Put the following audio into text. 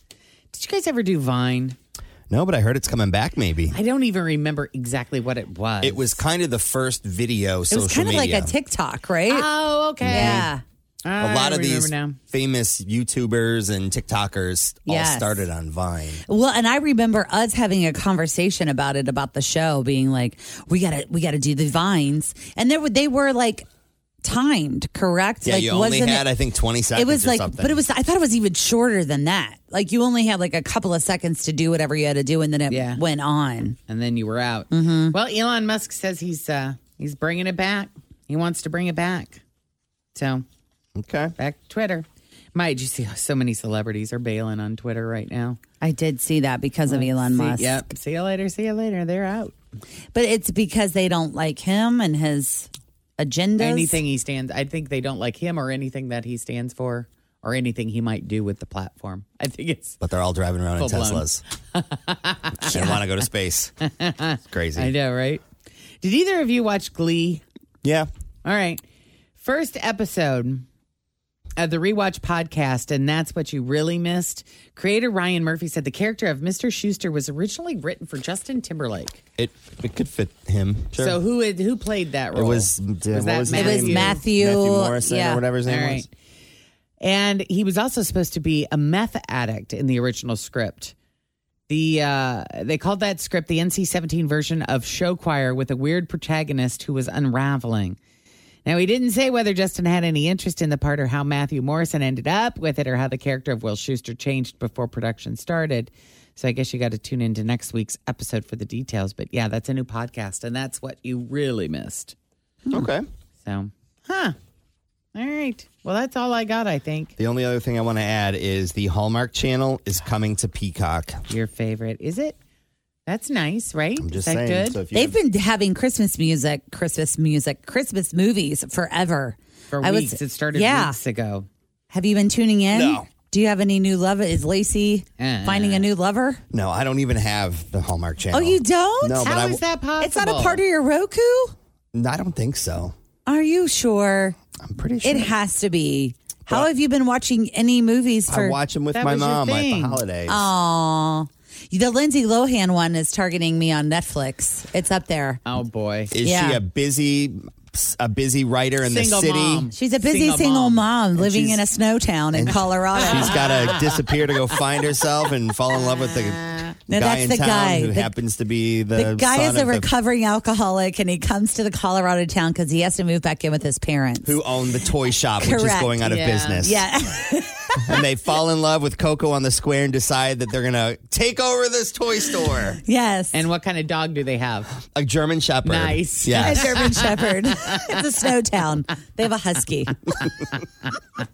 Did you guys ever do Vine? No, but I heard it's coming back. Maybe I don't even remember exactly what it was. it was kind of the first video It social was kind of like media. a TikTok, right? Oh, okay. Ah, yeah. I a lot of remember these now. famous YouTubers and TikTokers all Yes. started on Vine. Well, and I remember us having a conversation about it about the show being like, we gotta we gotta do the vines, and there were they were like timed, correct? Yeah, like, you only wasn't had I think twenty seconds. it was or like, something. but it was. I thought it was even shorter than that. Like you only had like a couple of seconds to do whatever you had to do, and then it Yeah. went on. And then you were out. Mm-hmm. Well, Elon Musk says he's uh he's bringing it back. He wants to bring it back. So okay. back to Twitter. My, did you see how so many celebrities are bailing on Twitter right now? I did see that because of Elon Musk. See, yep. See you later. See you later. They're out. But it's because they don't like him and his agendas. anything he stands i think they don't like him or anything that he stands for or anything he might do with the platform i think it's But they're all driving around in Full blown. Teslas. They want to go to space. It's crazy. i know right did either of you watch glee Yeah. all right first episode of the rewatch podcast and that's what you really missed creator ryan murphy said the character of mr schuster was originally written for justin timberlake It it could fit him. Sure. so who had- who played that it role was, uh, Was what that was his It was name? Matthew. Matthew Morrison yeah. or whatever his name All was. right. And he was also supposed to be a meth addict in the original script. The uh, they called that script the NC-17 version of Show Choir with a weird protagonist who was unraveling. Now he didn't say whether Justin had any interest in the part or how Matthew Morrison ended up with it or how the character of Will Schuster changed before production started. So I guess you got to tune into next week's episode for the details. But yeah, that's a new podcast, and that's what you really missed. Okay. So, huh. All right. Well, that's all I got, I think. The only other thing I want to add is the Hallmark Channel is coming to Peacock. Your favorite. Is it? That's nice, right? I'm just Is that saying. good? So if you They've been having Christmas music, Christmas music, Christmas movies forever. For I weeks. was- it started yeah. weeks ago. Have you been tuning in? No. Do you have any new lover? Is Lacey Uh. finding a new lover? no, I don't even have the Hallmark Channel. Oh, you don't? No, but How I, is that possible? It's not a part of your Roku? No, I don't think so. Are you sure? I'm pretty sure. It has to be. How have you been watching any movies I for? watch them with That my was your mom at the thing. holidays. Oh, Aw. The Lindsay Lohan one is targeting me on Netflix. It's up there. Oh, boy. is she yeah. a busy a busy writer in Single the city? mom. She's a busy Single single, mom, living in a snow town in Colorado. She's got to disappear to go find herself and fall in love with the Uh, guy No, that's in the town guy. who The- happens to be the, The guy uh, son is a of the- recovering alcoholic and he comes to the Colorado town because he has to move back in with his parents. who owned the toy shop, which is Correct. going out of Yeah. business. yeah. and they fall in love with Coco on the Square and decide that they're going to take over this toy store. yes. And what kind of dog do they have? A German Shepherd. Nice. a Yes. German Shepherd. it's a snow town. They have a husky.